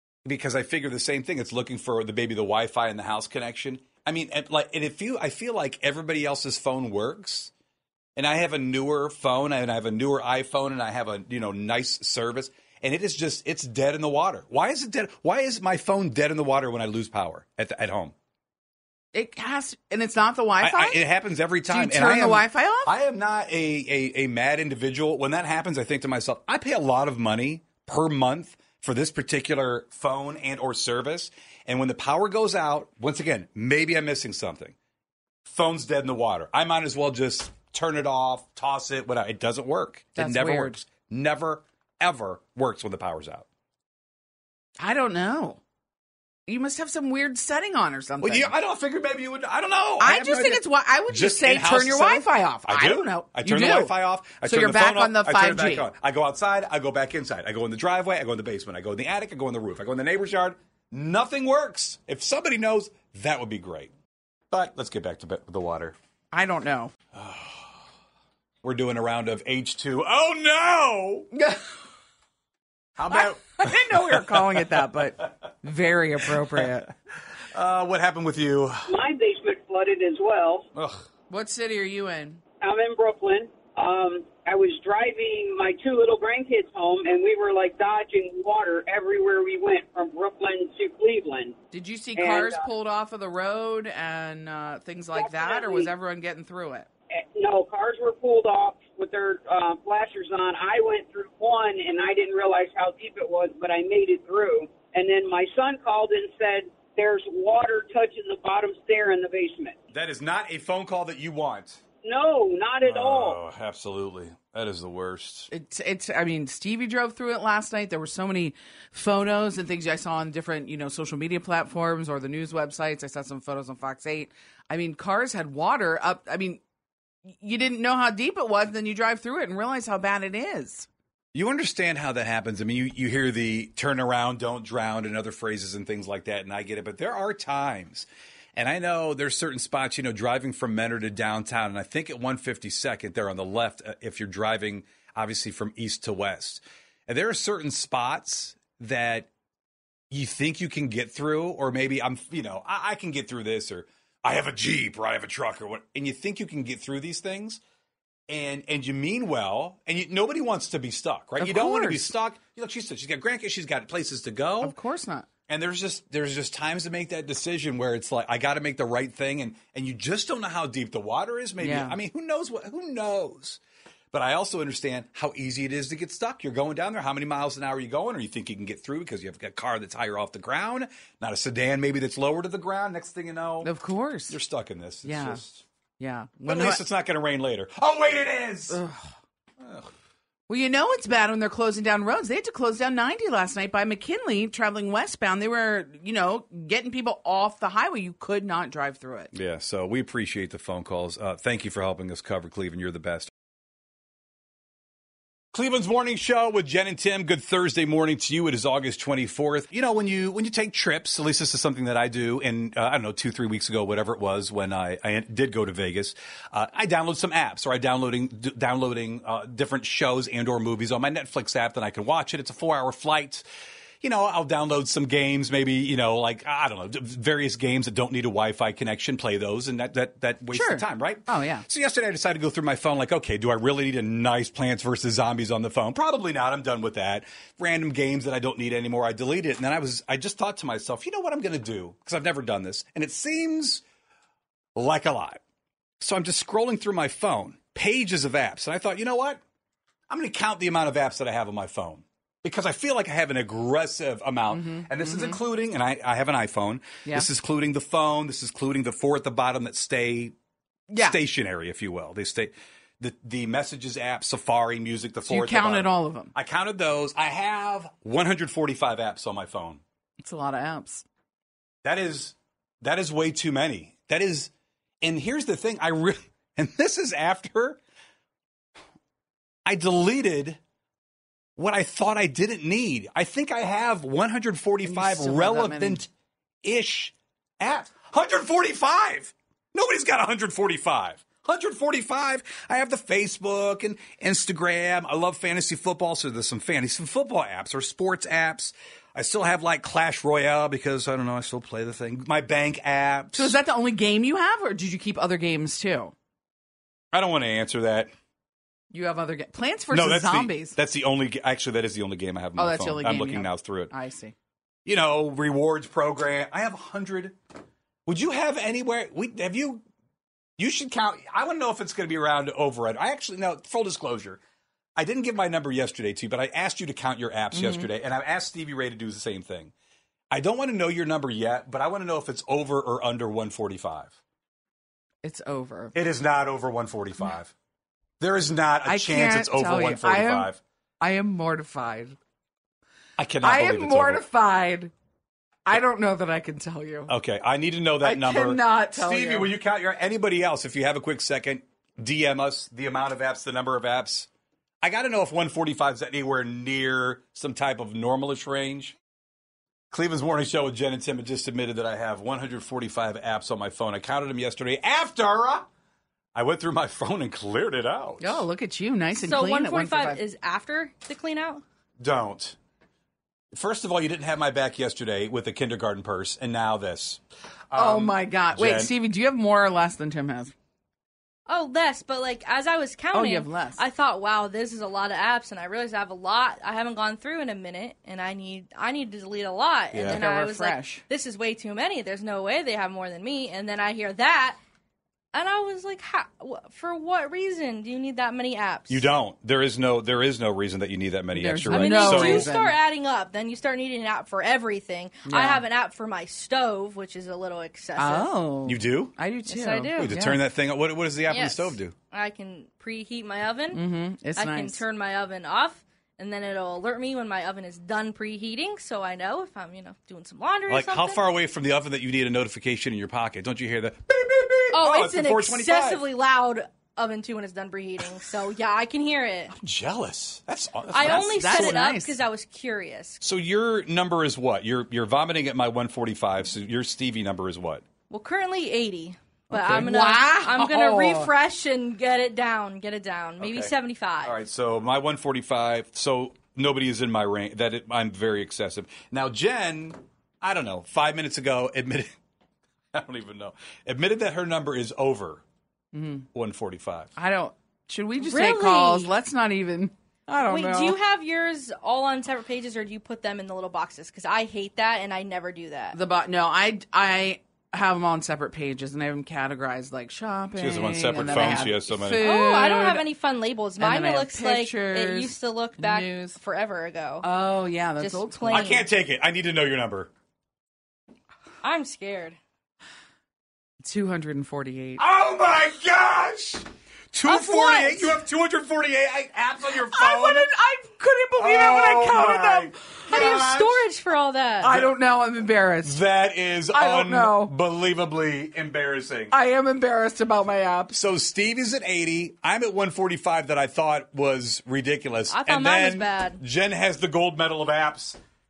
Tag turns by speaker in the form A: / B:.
A: because I figure the same thing. It's looking for the maybe the Wi-Fi in the house connection. I mean, and like, and if you, I feel like everybody else's phone works, and I have a newer phone, and I have a newer iPhone, and I have a you know nice service, and it is just it's dead in the water. Why is it dead? Why is my phone dead in the water when I lose power at the, at home?
B: it has, and it's not the Wi-Fi.
A: I, I, it happens every time.
B: Do you
A: and I
B: turn the
A: am-
B: Wi-Fi off?
A: I am not a, a, a mad individual. When that happens, I think to myself, I pay a lot of money per month for this particular phone and or service. And when the power goes out, once again, maybe I'm missing something. Phone's dead in the water. I might as well just turn it off, toss it, whatever. It doesn't work.
B: That's
A: it never
B: weird.
A: works. Never, ever works when the power's out.
B: I don't know. You must have some weird setting on or something.
A: Well, you, I don't figure maybe you would. I don't know.
B: I
A: have
B: just
A: no
B: think
A: idea.
B: it's why- I would just say
A: in-house
B: turn your
A: stuff?
B: Wi-Fi off. I
A: do.
B: don't know.
A: I
B: You
A: turn the
B: do.
A: Wi-Fi off. I
B: So
A: turn
B: you're
A: the
B: back
A: phone off,
B: on the
A: I turn it
B: 5G.
A: back on. I go outside. I go back inside. I go in the driveway. I go in the basement. I go in the attic. I go in the roof. I go in the neighbor's yard. Nothing works. If somebody knows, that would be great. But let's get back to be- the water.
B: I don't know.
A: We're doing a round of H2. Oh no!
B: Ah.
A: How about
B: I didn't know we were calling it that, but very appropriate.
A: uh, what happened with you?
C: My basement flooded as well.
A: Ugh.
B: What city are you in?
C: I'm in Brooklyn. Um, I was driving my two little grandkids home, and we were like dodging water everywhere we went from Brooklyn to Cleveland.
B: Did you see
C: And,
B: cars
C: uh,
B: pulled off of the road and uh, things like that, or was
C: Definitely.
B: everyone getting through it?
C: Eh, No, cars were pulled off with their uh, flashers on. I went through one, and I didn't realize how deep it was, but I made it through. And then my son called and said, There's water touching the bottom stair in the basement.
A: That is not a phone call that you want.
C: No, not at all.
A: Oh, absolutely. That is the worst.
B: It's, it's. I mean, Stevie drove through it last night. There were so many photos and things I saw on different, you know, social media platforms or the news websites. I saw some photos on Fox Eight. I mean, cars had water up. I mean, you didn't know how deep it was, and then you drive through it and realize how bad it is.
A: You understand how that happens. I mean, you, you hear the turn around, don't drown, and other phrases and things like that, and I get it. But there are times, and I know there's certain spots, you know, driving from Menor to downtown, and I think at 152nd, there on the left, uh, if you're driving, obviously, from east to west. And there are certain spots that you think you can get through, or maybe I'm, you know, I, I can get through this, or I have a Jeep, or I have a truck, or what, and you think you can get through these things and and you mean well, and you, nobody wants to be stuck, right?
B: Of
A: you don't want to be
B: course.
A: stuck. Like she said, she's got grandkids, she's got places to go,
B: Of course not.
A: and there's just there's just times to make that decision where it's like I got to make the right thing, and and you just don't know how deep the water is. Maybe
B: Yeah.
A: I mean, who knows what? Who knows? But I also understand how easy it is to get stuck. You're going down there. How many miles an hour are you going? Or you think you can get through because you have a car that's higher off the ground, not a sedan maybe that's lower to the ground. Next thing you know,
B: Of course.
A: you're stuck in this. It's
B: Yeah.
A: just-
B: yeah.
A: but
B: When
A: at least it's not going to rain later. Oh wait, it is.
B: Well, you know it's bad when they're closing down roads. They had to close down 90 last night by McKinley traveling westbound. They were, you know, getting people off the highway. You could not drive through it.
A: Yeah, so we appreciate the phone calls. Uh, thank you for helping us cover Cleveland. You're the best. Cleveland's morning show with Jen and Tim. Good Thursday morning to you. It is August 24th. You know, when you when you take trips, at least this is something that I do. And uh, I don't know, two three weeks ago, whatever it was, when I, I did go to Vegas, uh, I download some apps or I downloading d- downloading uh, different shows and or movies on my Netflix app. Then I can watch it. It's a four hour flight you know, I'll download some games, maybe, you know, like, I don't know, d- various games that don't need a Wi Fi connection, play those, and that, that, that wastes
B: Sure.
A: the time, right?
B: Oh, yeah.
A: So yesterday I decided to go through my phone, like, okay, do I really need a nice Plants vs. Zombies on the phone? Probably not. I'm done with that. Random games that I don't need anymore, I delete it. And then I was, I just thought to myself, you know what I'm going to do? Because I've never done this. And it seems like a lie. So I'm just scrolling through my phone, pages of apps. And I thought, you know what? I'm going to count the amount of apps that I have on my phone because I feel like I have an aggressive amount. And this is including, and I, I have an iPhone.
B: Mm-hmm. Yeah.
A: This is including the phone. This is including the four at the bottom that stay
B: Yeah.
A: stationary, if you will. They stay the the messages app, Safari, music, the
B: So
A: four.
B: you
A: at the
B: counted
A: bottom.
B: all of them.
A: I counted those. I have 145 apps on my phone.
B: It's a lot of apps.
A: That is that is way too many. That is, and here's the thing. I really and this is after I deleted what I thought I didn't need. I think I have
B: You
A: 145
B: still have that many.
A: relevant ish apps. 145. Nobody's got 145. 145. I have the Facebook and Instagram. I love fantasy football, so there's some fantasy football apps or sports apps. I still have like Clash Royale because I don't know, I still play the thing. My bank app.
B: So is that the only game you have, or did you keep other games too?
A: I don't want to answer that.
B: You have other ga- Plants versus
A: no, that's
B: Zombies.
A: The, that's the only. ga- Actually, that is the only game I have. On
B: Oh,
A: my
B: that's the
A: phone.
B: only
A: I'm
B: game you
A: looking
B: have.
A: now through it.
B: I see.
A: you know, rewards program. I have a hundred. Would you have anywhere? We have you. You should count. I want to know if it's going to be around over it. I actually no. Full disclosure, I didn't give my number yesterday to you, but I asked you to count your apps
B: Mm-hmm.
A: yesterday, and I asked Stevie Ray to do the same thing. I don't want to know your number yet, but I want to know if it's over or under 145.
B: It's over.
A: It is not over 145. There is not a
B: I
A: chance it's
B: can't tell
A: over
B: you. I am-
A: 145.
B: I am mortified.
A: I, cannot
B: I
A: believe
B: am
A: it's over.
B: mortified. I don't know that I can tell you.
A: Okay, I need to know that
B: I
A: number.
B: cannot tell
A: Stevie,
B: you.
A: will you count your anybody else? If you have a quick second, DM us the amount of apps, the number of apps. I got to know if 145 is anywhere near some type of normalish range. Cleveland's Morning Show with Jen and Tim had just admitted that I have 145 apps on my phone. I counted them yesterday after I went through my phone and cleared it out.
B: Oh, look at you, nice and
D: So
B: clean. at
D: 145 is after the clean out?
A: Don't. First of all, you didn't have my back yesterday with the kindergarten purse, and now this.
B: Oh
A: Um,
B: my God! Wait,
A: Jen.
B: Stevie, do you have more or less than Tim has?
D: Oh, less, but like as I was counting,
B: Oh, have less.
D: I thought, wow, this is a lot of apps, and I realized I have a lot I haven't gone through in a minute, and I need I need to delete a lot.
A: Yeah.
D: And then
B: Go
D: I was
B: refresh.
D: like, this is way too many. There's no way they have more than me. And then I hear that, and I was like, how, wh- for what reason do you need that many apps?
A: You don't. There is no. There is no reason that you need that many
B: There's
A: extra.
D: I
A: right?
D: mean,
B: No
D: they
A: so,
D: do
B: reason.
D: start adding up. Then you start needing an app for everything. I have an app for my stove, which is a little excessive.
B: Oh,
A: You do?
B: I do too.
D: Yes, I do.
A: Wait, to
B: Yeah.
A: turn that thing. What, what does the app
D: Yes.
A: on the stove do?
D: I can preheat my oven.
B: Mm-hmm. It's
D: I
B: nice.
D: can turn my oven off, and then it'll alert me when my oven is done preheating, so I know if I'm, you know, doing some laundry.
A: Like
D: or
A: how
D: something.
A: far away from the oven that you need a notification in your pocket? Don't you hear that?
D: Oh,
A: Oh,
D: it's,
A: it's
D: an
A: at 425.
D: excessively loud oven too when it's done preheating. So yeah, I can hear it.
A: Jealous. That's. that's
D: I
A: that's-
D: only
B: that's
D: set it up
B: nice.
D: because I was curious.
A: So your number is what? You're you're vomiting at my 145. So your Stevie number is what?
D: Well, currently 80, but
A: Okay.
D: I'm gonna
B: Wow.
D: I'm gonna refresh and get it down, get it down. Maybe
A: Okay.
D: 75.
A: All right. So my 145. So nobody is in my range. That it, I'm very excessive. Now Jen, I don't know. Five minutes ago, admitted. I don't even know. Admitted that her number is over
B: Mm-hmm.
A: 145.
B: I don't. Should we just
D: Really?
B: take calls? Let's not even. I don't
D: Wait,
B: know.
D: do you have yours all on separate pages, or do you put them in the little boxes? Because I hate that, and I never do that.
B: the bot? No, I I have them on separate pages and I have them categorized like shopping.
A: She has them on separate
B: and then I
A: phones.
B: have
A: She has so many.
B: food.
D: Oh, I don't have any fun labels.
B: And
D: Mine
B: then I have
D: looks like it
B: pictures,
D: used to look back
B: news.
D: forever ago.
B: Oh yeah, that's
D: Just
B: old
D: plain.
A: I can't take it. I need to know your number.
D: I'm scared.
B: Two hundred and forty-eight.
A: Oh my gosh!
D: Of what?
A: 248? You have 248 apps on your phone?
B: I wouldn't. I couldn't believe it when I
A: Oh my
B: counted them.
D: How do you have
A: gosh.
D: storage for all that?
B: I don't know. I'm embarrassed.
A: That is
B: I don't know.
A: unbelievably embarrassing.
B: I am embarrassed about my apps.
A: so Steve is at 80. I'm at 145 that I thought was ridiculous.
D: I thought
A: and
D: mine
A: then
D: was bad.
A: Jen has the gold medal of apps.